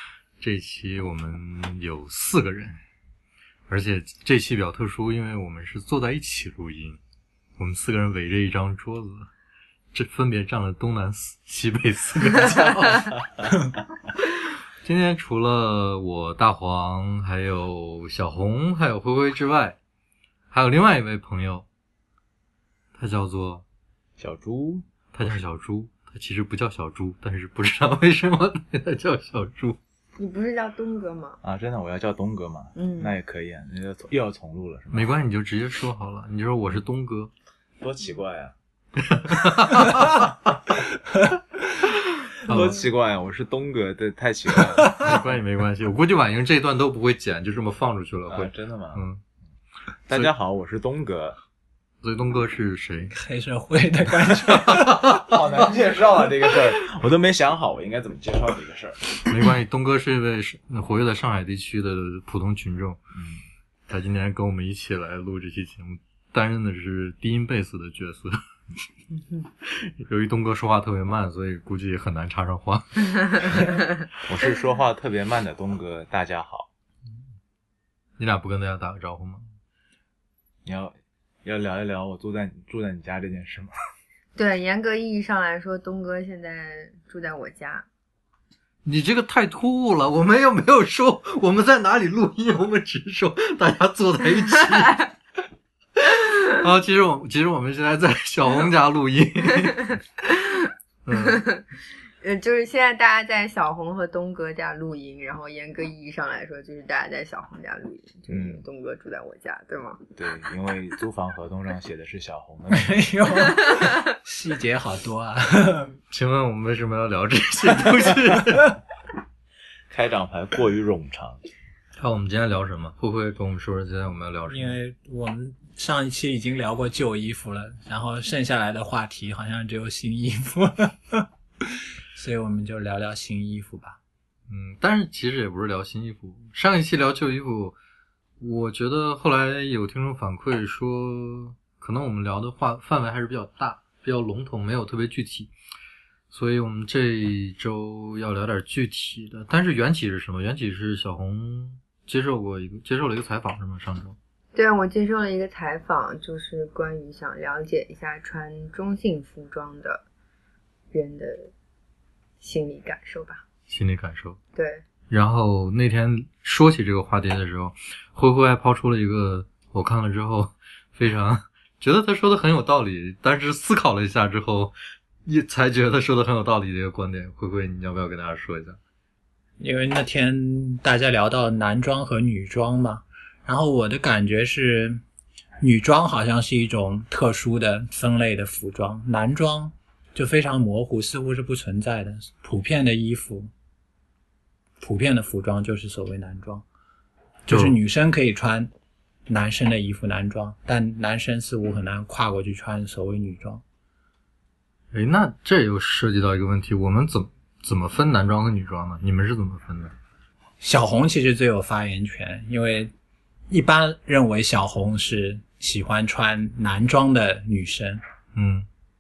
这期我们有四个人，而且这期比较特殊，因为我们是坐在一起录音，我们四个人围着一张桌子，这分别占了东南四西北四个角。 今天除了我大黄，还有小红，还有灰灰之外，还有另外一位朋友，他叫做小猪，他叫小猪，他其实不叫小猪，但是不知道为什么他叫小猪。你不是叫东哥吗？啊，真的我要叫东哥嘛？嗯那也可以啊，那就又要重录了是吗？没关系，你就直接说好了，你就说我是东哥。多奇怪 啊！好多奇怪啊！我是东哥，这太奇怪 了。没关系，没关系，我估计婉莹这一段都不会剪，就这么放出去了。啊会，真的吗？嗯，大家好，我是东哥。所以东哥是谁？黑社会的感觉。 好难介绍啊，这个事儿 我都没想好，我应该怎么介绍这个 事儿。没关系，东哥是一位是活跃在上海地区的普通群众。嗯，他今天跟我们一起来录这期节目，担任的是低音贝斯的角色。 由于东哥说话特别慢，所以估计很难插上话。我是说话特别慢的东哥，大家好。你俩不跟大家打个招呼吗？你要要聊一聊我住在住在你家这件事吗？ 对，严格意义上来说，东哥现在住在我家。你这个太突兀了，我们又没有说我们在哪里录音，我们只是说大家坐在一起。然后其实我其实我们现在在小红家录音。嗯，呃，就是现在大家在小红和东哥家录音，然后严格意义上来说，就是大家在小红家录音，就是嗯东哥住在我家，对吗？对，因为租房合同上写的是小红的名字。哎呦，细节好多啊！请问我们为什么要聊这些东西？开场白过于冗长，看我们今天聊什么？会不会跟我们说说今天我们要聊什么？因为我们上一期已经聊过旧衣服了，然后剩下来的话题好像只有新衣服，所以我们就聊聊新衣服吧。嗯，但是其实也不是聊新衣服。上一期聊旧衣服，我觉得后来有听众反馈说，可能我们聊的话范围还是比较大，比较笼统，没有特别具体。所以我们这一周要聊点具体的。但是缘起是什么？缘起是小红接受过一个接受了一个采访，是吗？上周对，我接受了一个采访，就是关于想了解一下穿中性服装的人的心理感受吧。心理感受。对，然后那天说起这个话题的时候，灰灰还抛出了一个我看了之后非常觉得他说的很有道理，但是思考了一下之后，也才觉得说的很有道理的一个观点。灰灰，你要不要跟大家说一下？因为那天大家聊到男装和女装嘛，然后我的感觉是，女装好像是一种特殊的分类的服装，男装就非常模糊，似乎是不存在的。普遍的衣服，普遍的服装就是所谓男装，就是女生可以穿男生的衣服男装，但男生似乎很难跨过去穿所谓女装。诶，那这又涉及到一个问题，我们怎么怎么分男装和女装呢？你们是怎么分的？小红其实最有发言权，因为一般认为小红是喜欢穿男装的 女生。嗯，